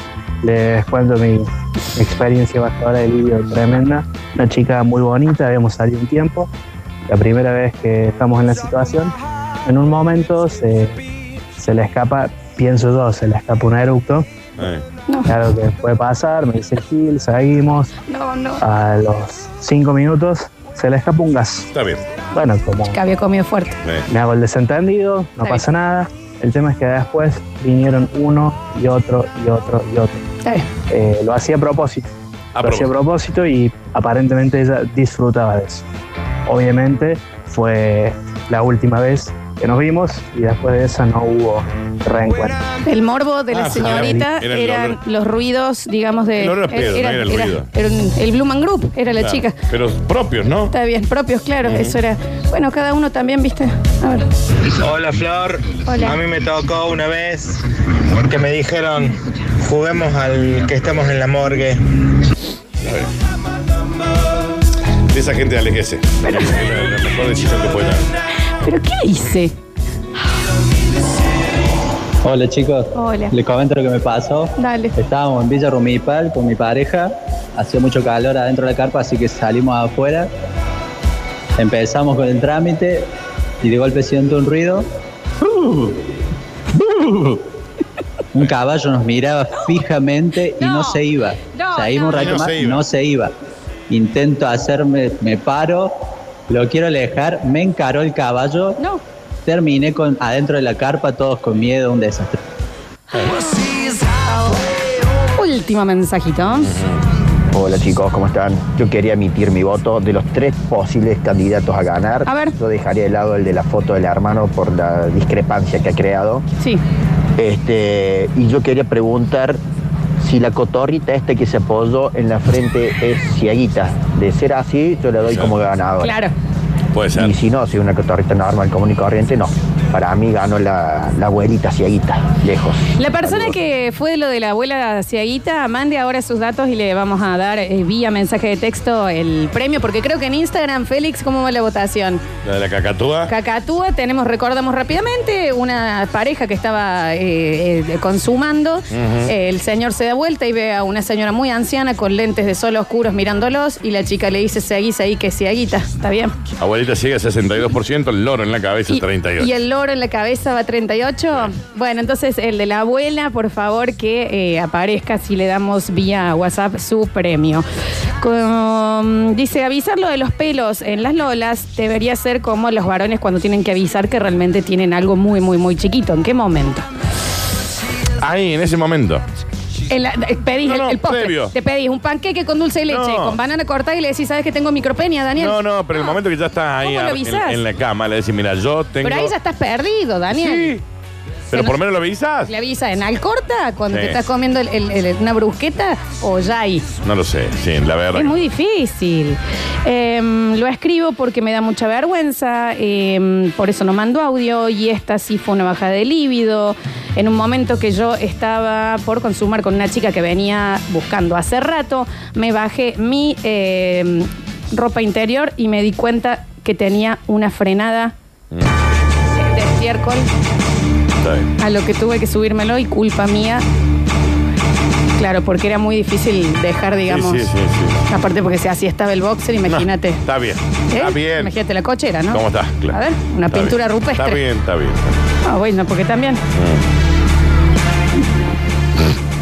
Les cuento mi experiencia hasta ahora de Livio tremenda. Una chica muy bonita, habíamos salido un tiempo. La primera vez que estamos en la situación, en un momento se, se le escapa, pienso yo, se le escapa un eructo. Eh, Claro que puede pasar, me dice Gil, seguimos. No, no. A los cinco minutos se le escapa un gas. Está bien. eh, Bueno, como Que había comido fuerte. me hago el desentendido, no pasa nada. El tema es que después vinieron uno y otro y otro y otro. Eh, lo hacía a propósito. lo hacía a propósito y aparentemente ella disfrutaba de eso. Obviamente fue la última vez que nos vimos y después de esa no hubo reencuentro. El morbo de la Ah, sí, señorita era el eran olor. los ruidos, digamos, de. El olor a pedo, no era el ruido. era un- el Blue Man Group, era la Claro, chica. Pero propios, ¿no? Está bien, propios, claro, Ujú. eso era. Bueno, cada uno también, viste. A ver. Hola Flor, Hola. a mí me tocó una vez que me dijeron juguemos al que estamos en la morgue. De esa gente aléjese. Es la, la mejor decisión que puede dar. ¿Pero qué hice? Hola chicos, Hola. les comento lo que me pasó. Dale. Estábamos en Villa Rumipal con mi pareja, hacía mucho calor adentro de la carpa, así que salimos afuera. Empezamos con el trámite y de golpe siento un ruido. Un caballo nos miraba fijamente y no, se iba. no, Seguimos no. un Y no rato más se y no se iba. Intento hacerme, me paro, lo quiero alejar, me encaró el caballo. Terminé con adentro de la carpa, todos con miedo, un desastre. Último mensajito. Hola chicos, ¿cómo están? Yo quería emitir mi voto de los tres posibles candidatos a ganar. A ver. Yo dejaría de lado el de la foto del hermano por la discrepancia que ha creado. Sí. Este, y yo quería preguntar si la cotorrita esta que se apoyó en la frente es cieguita. De ser así, yo la doy como ganador. Claro. Puede ser. Y si no, si es una cotorrita normal, común y corriente, no. Para mí ganó la, la abuelita cieguita, lejos. La persona que fue de lo de la abuela Ciaguita, mande ahora sus datos y le vamos a dar eh, vía mensaje de texto el premio, porque creo que en Instagram, Félix, ¿cómo va la votación? La de la cacatúa. Cacatúa, tenemos, recordamos rápidamente, una pareja que estaba eh, eh, consumando. Ujú. Eh, el señor se da vuelta y ve a una señora muy anciana con lentes de sol oscuros mirándolos y la chica le dice, seguís ahí que seguita, ¿está bien? Abuelita ciega 62%, el loro en la cabeza 38%. Y el loro en la cabeza va 38. Bueno, entonces el de la abuela, por favor, que eh, aparezca si le damos vía WhatsApp su premio. Con- dice, avisar lo de los pelos en las lolas debería ser como los varones cuando tienen que avisar que realmente tienen algo muy, muy, muy chiquito. ¿En qué momento? Ahí, en ese momento. En la- eh, pedís el, el postre. previo. Te pedís un panqueque con dulce de leche, No. con banana cortada y le decís, ¿sabes que tengo micropenia, Daniel? No, no, pero el momento que ya estás ahí ¿Cómo lo a- en, avisás? en la cama, le decís, mira, yo tengo. Pero ahí ya estás perdido, Daniel. Pero por lo menos lo avisás. ¿Le avisa en Alcorta cuando Sí. te estás comiendo el- el- el- una brusqueta o ya ahí? No lo sé, sí, la verdad. Es muy difícil. Em, lo escribo porque me da mucha vergüenza, em, por eso no mando audio y esta sí fue una bajada de líbido. En un momento que yo estaba por consumar con una chica que venía buscando hace rato, me bajé mi em, ropa interior y me di cuenta que tenía una frenada de estiércol Está bien. a lo que tuve que subírmelo y culpa mía. Claro, porque era muy difícil dejar, digamos. Sí, sí, sí. sí. Aparte porque si así estaba el boxer, imagínate. Está bien. Está ¿Eh? bien. Imagínate la cochera, ¿no? ¿Cómo estás? Claro. A ver, una Está pintura bien. rupestre. Está bien, está bien. Ah, bueno, porque también.